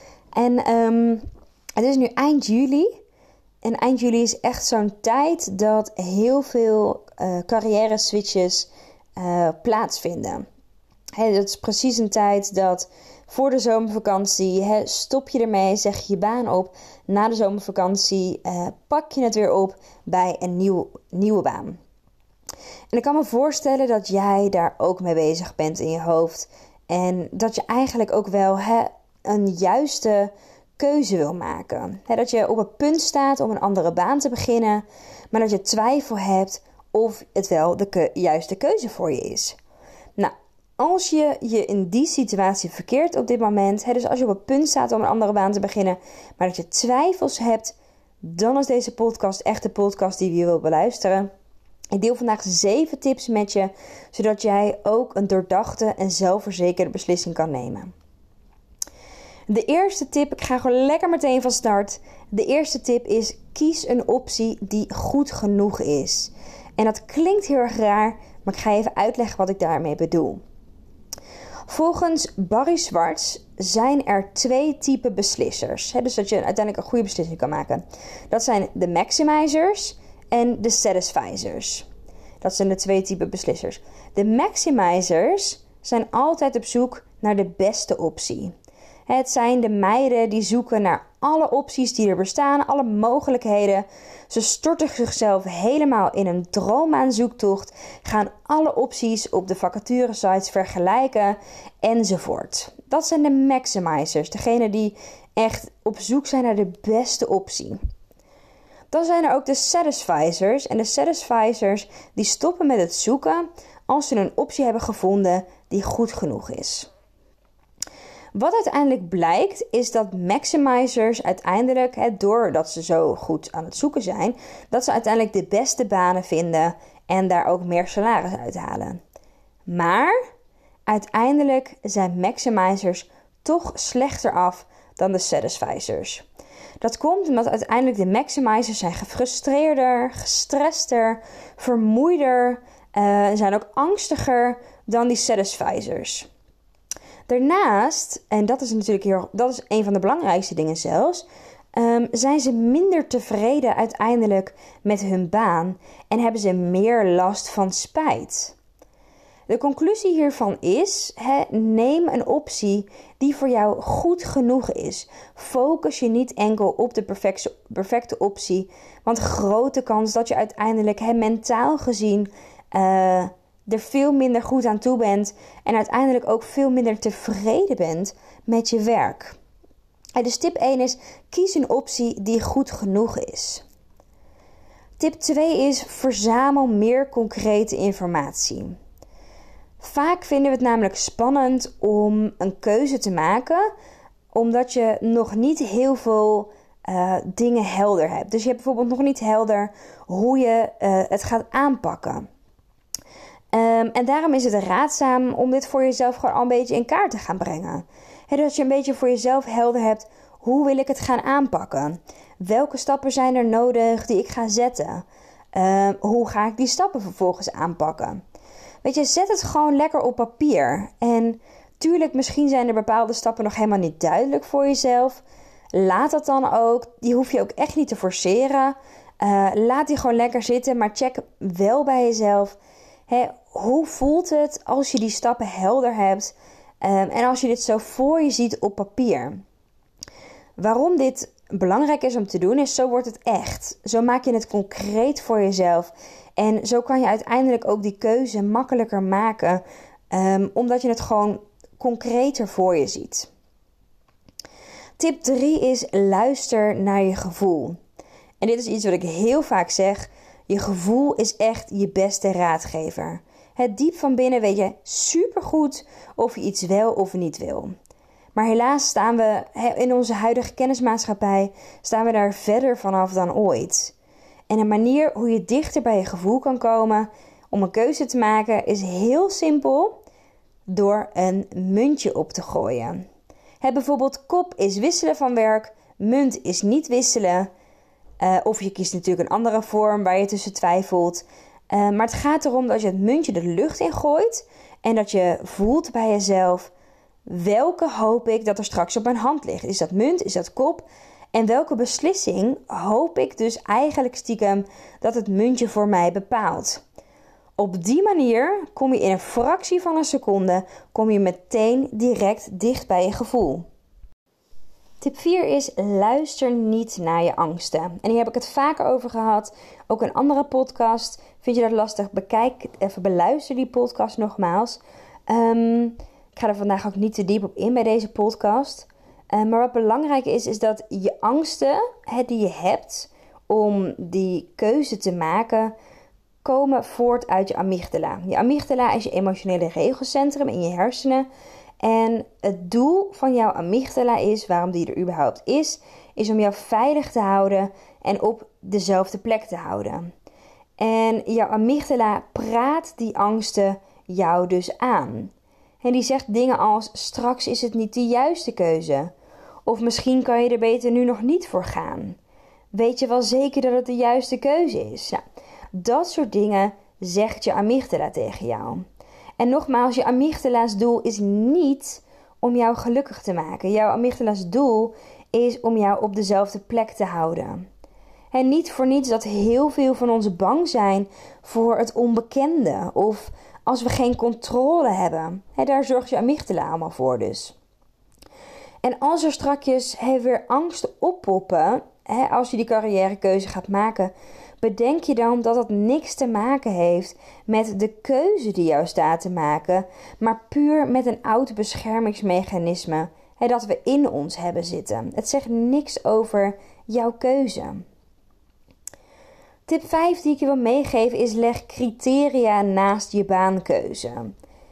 En um, het is nu eind juli. En eind juli is echt zo'n tijd dat heel veel uh, carrière switches uh, plaatsvinden. Hey, dat is precies een tijd dat voor de zomervakantie stop je ermee, zeg je je baan op. Na de zomervakantie uh, pak je het weer op bij een nieuw, nieuwe baan. En ik kan me voorstellen dat jij daar ook mee bezig bent in je hoofd. En dat je eigenlijk ook wel hè, een juiste keuze wil maken. dat je op het punt staat om een andere baan te beginnen, maar dat je twijfel hebt of het wel de juiste keuze voor je is. Nou, als je je in die situatie verkeert op dit moment, hè, dus als je op het punt staat om een andere baan te beginnen, maar dat je twijfels hebt, dan is deze podcast echt de podcast die je wil beluisteren. Ik deel vandaag zeven tips met je, zodat jij ook een doordachte en zelfverzekerde beslissing kan nemen. De eerste tip, ik ga gewoon lekker meteen van start. De eerste tip is: kies een optie die goed genoeg is. En dat klinkt heel erg raar, maar ik ga even uitleggen wat ik daarmee bedoel. Volgens Barry Swartz zijn er twee typen beslissers. dus dat je uiteindelijk een goede beslissing kan maken. Dat zijn de maximizers en de satisficers. Dat zijn de twee typen beslissers. De maximizers zijn altijd op zoek naar de beste optie. Het zijn de meiden die zoeken naar alle opties die er bestaan, alle mogelijkheden. Ze storten zichzelf helemaal in een zoektocht, gaan alle opties op de vacaturesites vergelijken enzovoort. Dat zijn de maximizers, degene die echt op zoek zijn naar de beste optie. Dan zijn er ook de satisficers. En de satisficers die stoppen met het zoeken als ze een optie hebben gevonden die goed genoeg is. Wat uiteindelijk blijkt is dat maximizers uiteindelijk, hè, doordat ze zo goed aan het zoeken zijn, dat ze uiteindelijk de beste banen vinden en daar ook meer salaris uithalen. Maar uiteindelijk zijn maximizers toch slechter af dan de satisficers. Dat komt omdat uiteindelijk de maximizers zijn gefrustreerder, gestrester, vermoeider uh, zijn ook angstiger dan die satisficers. Daarnaast, en dat is natuurlijk heel, dat is een van de belangrijkste dingen zelfs, um, zijn ze minder tevreden uiteindelijk met hun baan en hebben ze meer last van spijt. De conclusie hiervan is: neem een optie die voor jou goed genoeg is. Focus je niet enkel op de perfecte, perfecte optie, want grote kans dat je uiteindelijk mentaal gezien uh, er veel minder goed aan toe bent en uiteindelijk ook veel minder tevreden bent met je werk. Dus tip 1 is: kies een optie die goed genoeg is. Tip 2 is: verzamel meer concrete informatie. Vaak vinden we het namelijk spannend om een keuze te maken, omdat je nog niet heel veel uh, dingen helder hebt. Dus je hebt bijvoorbeeld nog niet helder hoe je uh, het gaat aanpakken. Um, en daarom is het raadzaam om dit voor jezelf gewoon al een beetje in kaart te gaan brengen. Dat je een beetje voor jezelf helder hebt hoe wil ik het gaan aanpakken? Welke stappen zijn er nodig die ik ga zetten? Uh, hoe ga ik die stappen vervolgens aanpakken? Weet je, zet het gewoon lekker op papier. En tuurlijk, misschien zijn er bepaalde stappen nog helemaal niet duidelijk voor jezelf. Laat dat dan ook. Die hoef je ook echt niet te forceren. Uh, laat die gewoon lekker zitten, maar check wel bij jezelf. Hè, hoe voelt het als je die stappen helder hebt um, en als je dit zo voor je ziet op papier? Waarom dit belangrijk is om te doen, is zo wordt het echt. Zo maak je het concreet voor jezelf. En zo kan je uiteindelijk ook die keuze makkelijker maken, um, omdat je het gewoon concreter voor je ziet. Tip 3 is luister naar je gevoel. En dit is iets wat ik heel vaak zeg. Je gevoel is echt je beste raadgever. Het diep van binnen weet je supergoed of je iets wel of niet wil. Maar helaas staan we in onze huidige kennismaatschappij staan we daar verder vanaf dan ooit. En een manier hoe je dichter bij je gevoel kan komen om een keuze te maken is heel simpel door een muntje op te gooien. He, bijvoorbeeld kop is wisselen van werk, munt is niet wisselen. Uh, of je kiest natuurlijk een andere vorm waar je tussen twijfelt. Eh, maar het gaat erom dat je het muntje de lucht in gooit en dat je voelt bij jezelf welke hoop ik dat er straks op mijn hand ligt. Is dat munt? Is dat kop? En welke beslissing hoop ik dus eigenlijk stiekem dat het muntje voor mij bepaalt? Op die manier kom je in een fractie van een seconde kom je meteen direct dicht bij je gevoel. Tip 4 is luister niet naar je angsten. En hier heb ik het vaker over gehad. Ook een andere podcast. Vind je dat lastig? Bekijk even, beluister die podcast nogmaals. Um, ik ga er vandaag ook niet te diep op in bij deze podcast. Uh, maar wat belangrijk is, is dat je angsten hè, die je hebt om die keuze te maken, komen voort uit je amygdala. Je amygdala is je emotionele regelcentrum in je hersenen. En het doel van jouw amygdala is, waarom die er überhaupt is, is om jou veilig te houden en op dezelfde plek te houden. En jouw amygdala praat die angsten jou dus aan. En die zegt dingen als: straks is het niet de juiste keuze. Of misschien kan je er beter nu nog niet voor gaan. Weet je wel zeker dat het de juiste keuze is? Dat soort dingen zegt je amygdala tegen jou. En nogmaals, je amygdala's doel is niet om jou gelukkig te maken. Jouw amygdala's doel is om jou op dezelfde plek te houden. En niet voor niets dat heel veel van ons bang zijn voor het onbekende of als we geen controle hebben. daar zorgt je amygdala allemaal voor dus. En als er strakjes weer angsten oppoppen, als je die carrièrekeuze gaat maken, bedenk je dan dat dat niks te maken heeft met de keuze die jou staat te maken, maar puur met een oud beschermingsmechanisme dat we in ons hebben zitten. Het zegt niks over jouw keuze. Tip 5 die ik je wil meegeven is leg criteria naast je baankeuze.